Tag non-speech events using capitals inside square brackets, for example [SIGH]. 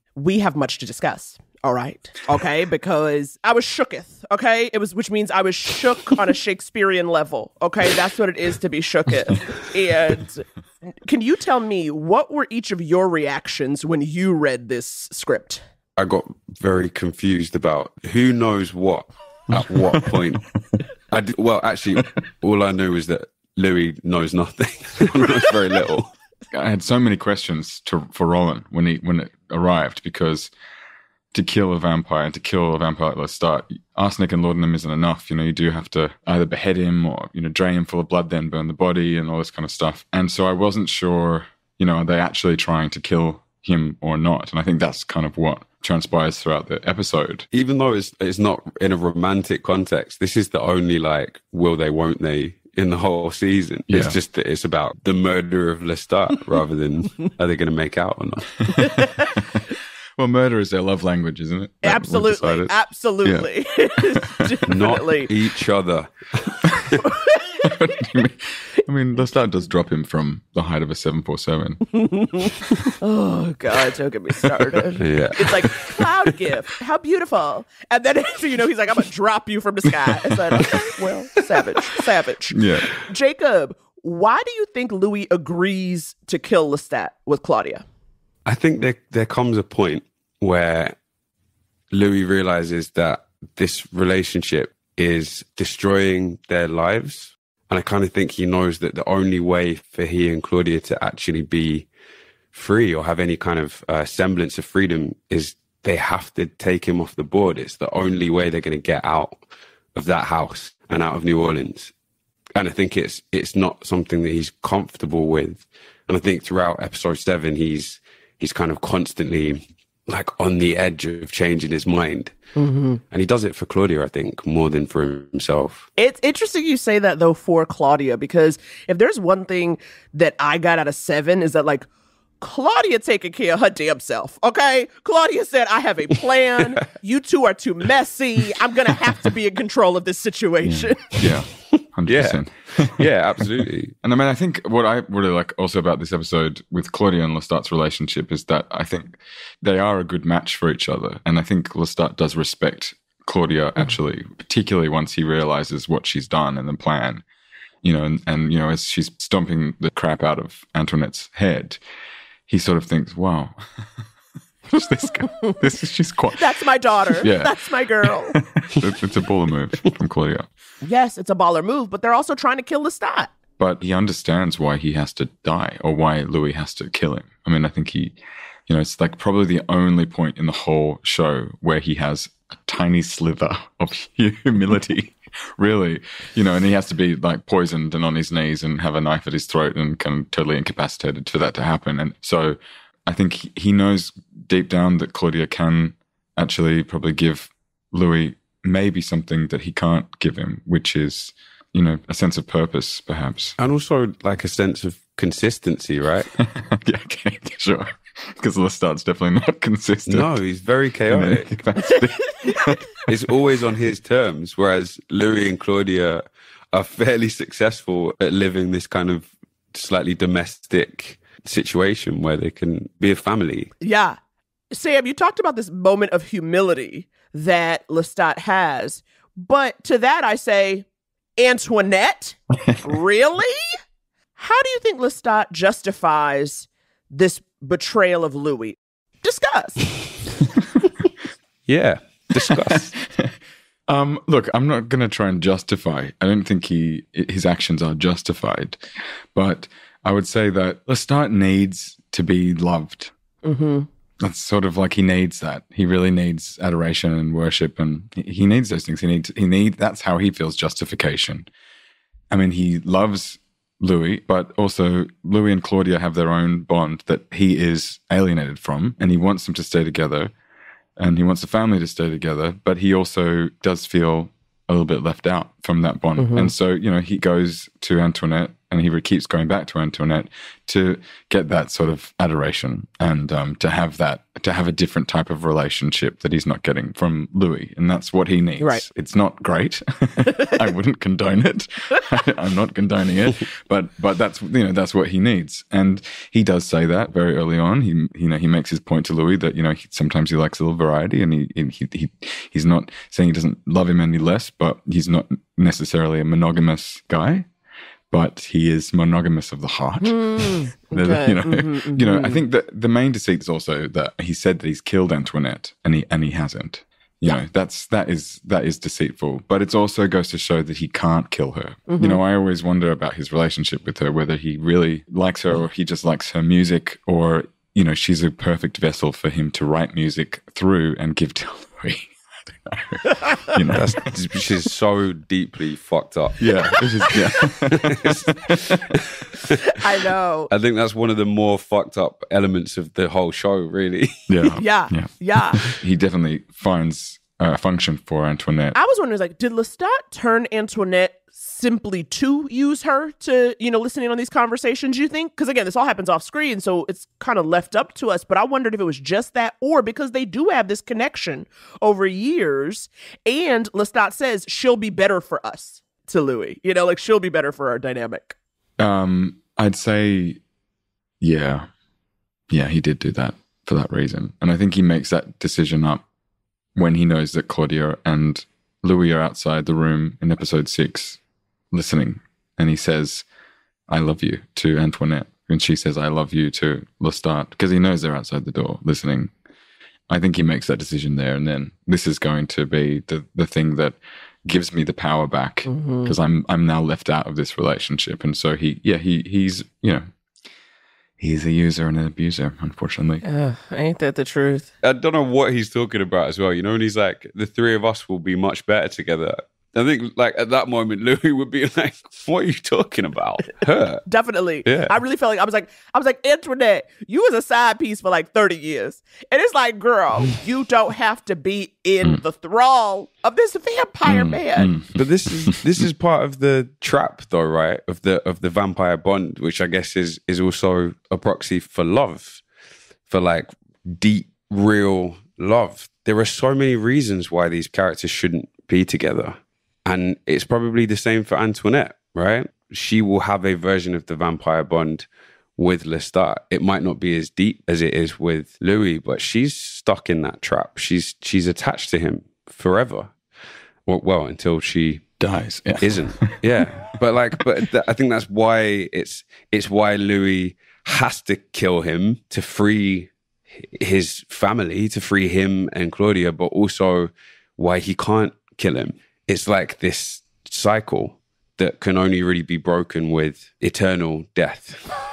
We have much to discuss. All right. Okay. [LAUGHS] because I was shooketh. Okay. It was, which means I was shook on a [LAUGHS] Shakespearean level. Okay. That's what it is to be shooketh. [LAUGHS] and can you tell me what were each of your reactions when you read this script? I got very confused about who knows what at what point. I did, well, actually, [LAUGHS] all I knew is that Louis knows nothing. [LAUGHS] knows very little. I had so many questions to, for Rolin when he when it arrived because to kill a vampire and to kill a vampire at the start, arsenic and laudanum isn't enough. You know, you do have to either behead him or, you know, drain him full of blood, then burn the body and all this kind of stuff. And so I wasn't sure, you know, are they actually trying to kill him or not? And I think that's kind of what transpires throughout the episode. Even though it's it's not in a romantic context, this is the only like will they, won't they in the whole season. Yeah. It's just that it's about the murder of Lestat [LAUGHS] rather than are they going to make out or not. [LAUGHS] Well, murder is their love language, isn't it? That absolutely. Absolutely. Yeah. [LAUGHS] Not each other. [LAUGHS] I mean, Lestat does drop him from the height of a 747. [LAUGHS] oh, God, don't get me started. [LAUGHS] yeah. It's like, cloud gift. How beautiful. And then, you know, he's like, I'm going to drop you from the sky. I said, well, savage, savage. Yeah. Jacob, why do you think Louis agrees to kill Lestat with Claudia? I think there there comes a point where Louis realizes that this relationship is destroying their lives. And I kind of think he knows that the only way for he and Claudia to actually be free or have any kind of uh, semblance of freedom is they have to take him off the board. It's the only way they're going to get out of that house and out of New Orleans. And I think it's it's not something that he's comfortable with. And I think throughout episode seven, he's he's kind of constantly like on the edge of changing his mind. Mm-hmm. And he does it for Claudia, I think, more than for himself. It's interesting you say that though for Claudia, because if there's one thing that I got out of seven is that like Claudia taking care of her damn self. Okay. Claudia said, I have a plan. [LAUGHS] you two are too messy. I'm gonna have to be in control of this situation. Yeah. yeah. [LAUGHS] 100%. Yeah, [LAUGHS] yeah absolutely. and I mean, I think what I really like also about this episode with Claudia and Lestat's relationship is that I think they are a good match for each other. And I think Lestat does respect Claudia mm-hmm. actually, particularly once he realizes what she's done and the plan. You know, and, and you know, as she's stomping the crap out of Antoinette's head, he sort of thinks, wow. [LAUGHS] this, this is just quite. That's my daughter. Yeah. That's my girl. [LAUGHS] it's, it's a baller move from Claudia. Yes, it's a baller move, but they're also trying to kill Lestat. But he understands why he has to die or why Louis has to kill him. I mean, I think he, you know, it's like probably the only point in the whole show where he has a tiny sliver [LAUGHS] of humility. [LAUGHS] really, you know, and he has to be like poisoned and on his knees and have a knife at his throat and kind of totally incapacitated for that to happen. And so I think he knows deep down that Claudia can actually probably give Louis maybe something that he can't give him, which is, you know, a sense of purpose, perhaps. And also like a sense of consistency, right? [LAUGHS] yeah, okay, [LAUGHS] sure. Because Lestat's definitely not [LAUGHS] consistent. No, he's very chaotic. it's always on his terms, whereas Louis and Claudia are fairly successful at living this kind of slightly domestic situation where they can be a family. Yeah. Sam, you talked about this moment of humility that Lestat has. But to that, I say, Antoinette? [LAUGHS] really? How do you think Lestat justifies this betrayal of Louis? Discuss. [LAUGHS] yeah, discuss. [LAUGHS] um, look, I'm not going to try and justify. I don't think he his actions are justified, but I would say that Lestat needs to be loved. Mm-hmm. That's sort of like he needs that. He really needs adoration and worship, and he needs those things. He needs. He need. That's how he feels justification. I mean, he loves Louis, but also Louis and Claudia have their own bond that he is alienated from, and he wants them to stay together, and he wants the family to stay together. But he also does feel a little bit left out from that bond, mm-hmm. and so you know he goes to Antoinette and he keeps going back to Antoinette to get that sort of adoration and um, to have that to have a different type of relationship that he's not getting from Louis, and that's what he needs. Right. It's not great. [LAUGHS] I wouldn't condone it. [LAUGHS] I'm not condoning it, but but that's you know that's what he needs, and he does say that very early on. He you know he makes his point to Louis that you know he, sometimes he likes a little variety, and he, he he he's not saying he doesn't love him any less, but he's not necessarily a monogamous guy but he is monogamous of the heart. [LAUGHS] Mm, okay. you know, Mhm, you know. I mhm. think that the main deceit is also that he said that he's killed Antoinette, and he and he hasn't. You know, that's that is that is deceitful. But it also goes to show that he can't kill her. Mm-hmm. You know, I always wonder about his relationship with her, whether he really likes her or he just likes her music, or you know, she's a perfect vessel for him to write music through and give [LAUGHS] to Louis. I [LAUGHS] you know, That's which is so deeply fucked up. yeah, it's just, yeah. [LAUGHS] I know. I think that's one of the more fucked up elements of the whole show, really. yeah, [LAUGHS] Yeah. yeah. Yeah. He definitely finds a function for Antoinette. I was wondering, like, did Lestat turn Antoinette simply to use her to, you know, listen in on these conversations, you think? Because again, this all happens off screen, so it's kind of left up to us. But I wondered if it was just that, or because they do have this connection over years, and Lestat says she'll be better for us to Louis. You know, like she'll be better for our dynamic. Um, I'd say, yeah, yeah, he did do that for that reason, and I think he makes that decision up when he knows that Claudia and Louis are outside the room in episode six, listening, and he says, "I love you" to Antoinette, and she says, "I love you" to Lestat because he knows they're outside the door listening. I think he makes that decision there, and then this is going to be the the thing that gives me the power back Mm-hmm. because I'm I'm now left out of this relationship, and so he yeah he he's you know he's a user and an abuser, unfortunately. Ugh, ain't that the truth? I don't know what he's talking about as well. You know, and he's like, the three of us will be much better together. I think, like, at that moment, [LAUGHS] Louis would be like, what are you talking about? Her. [LAUGHS] Definitely. Yeah. I really felt like I was like, I was like, Antoinette, you was a side piece for like 30 years. And it's like, girl, [SIGHS] you don't have to be in mm. the thrall of this vampire mm, man. Mm. But this is [LAUGHS] this is part of the trap, though, right? Of the of the vampire bond, which I guess is is also a proxy for love, for like deep, real love. There are so many reasons why these characters shouldn't be together, and it's probably the same for Antoinette, right? She will have a version of the vampire bond with Lestat. It might not be as deep as it is with Louis, but she's stuck in that trap. She's she's attached to him forever. Well, well until she Dies. Yeah. isn't. [LAUGHS] Yeah, but like, but th- I think that's why it's it's why Louis has to kill him to free his family, to free him and Claudia, but also why he can't kill him. It's like this cycle that can only really be broken with eternal death,